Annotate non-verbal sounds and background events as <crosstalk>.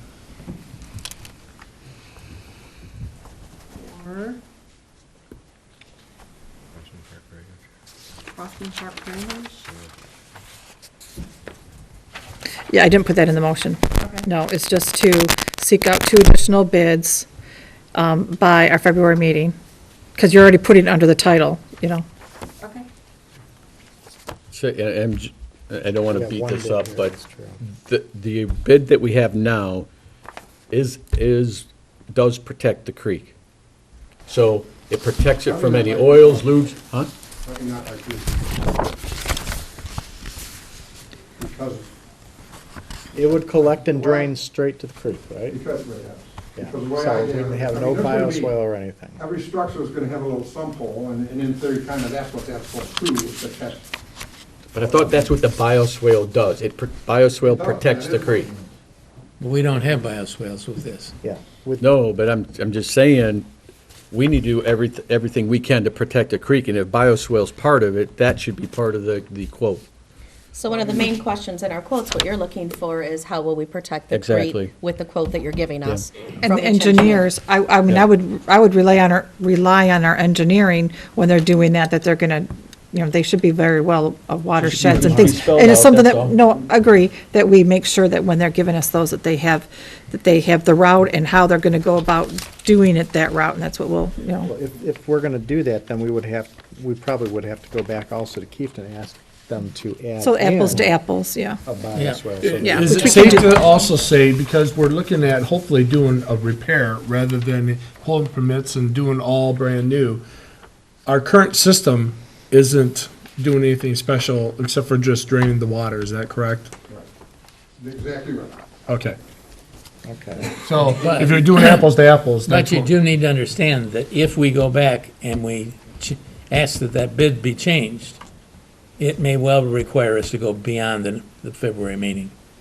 for Crossing Park Drainage. Yeah, I didn't put that in the motion. No, it's just to seek out two additional bids um, by our February meeting, because you're already putting it under the title, you know. Okay. So, I- I'm j- I don't want to beat this up, but That's true. the, the bid that we have now is, is, does protect the creek. So it protects Oh, it from any oils, lubes, huh? Probably not like this. Because, <laughs> It would collect and drain straight to the creek, right? because, we have- Yeah. because the way I So did we it, would I have mean, <laughs> no this would be- bioswale or anything. Every structure is gonna have a little sump hole, and, and in theory, kind of that's what that's for too, is that that. But I thought that's what the bioswale does. It, pr- Oh, bioswale protects the creek. We don't have bioswales with this. Yeah. With, No, but I'm, I'm just saying, we need to do every, everything we can to protect the creek, and if bioswale's part of it, that should be part of the, the quote. So one of the main questions in our quotes, what you're looking for is how will we protect the creek Exactly. with the quote that you're giving us? And from the each engineer. engineers, I, I mean, Yeah. I would, I would rely on our, rely on our engineering when they're doing that, that they're gonna, you know, they should be very well of watersheds and things. spelled And it's out, something that's all. that, no, I agree, that we make sure that when they're giving us those, that they have, that they have the route and how they're gonna go about doing it that route, and that's what we'll, you know. if, if we're gonna do that, then we would have, we probably would have to go back also to Keefton and ask them to add. So apples to in apples, yeah. A Yeah. bioswale. So Yeah, Is which it we can do. safe to also say, because we're looking at hopefully doing a repair rather than pulling permits and doing all brand new, our current system isn't doing anything special except for just draining the water, is that correct? Exactly right. Okay, Okay. so if you're doing apples to apples, But that's you what. do need to understand that if we go back and we ch- ask that that bid be changed, it may well require us to go beyond the, the February meeting.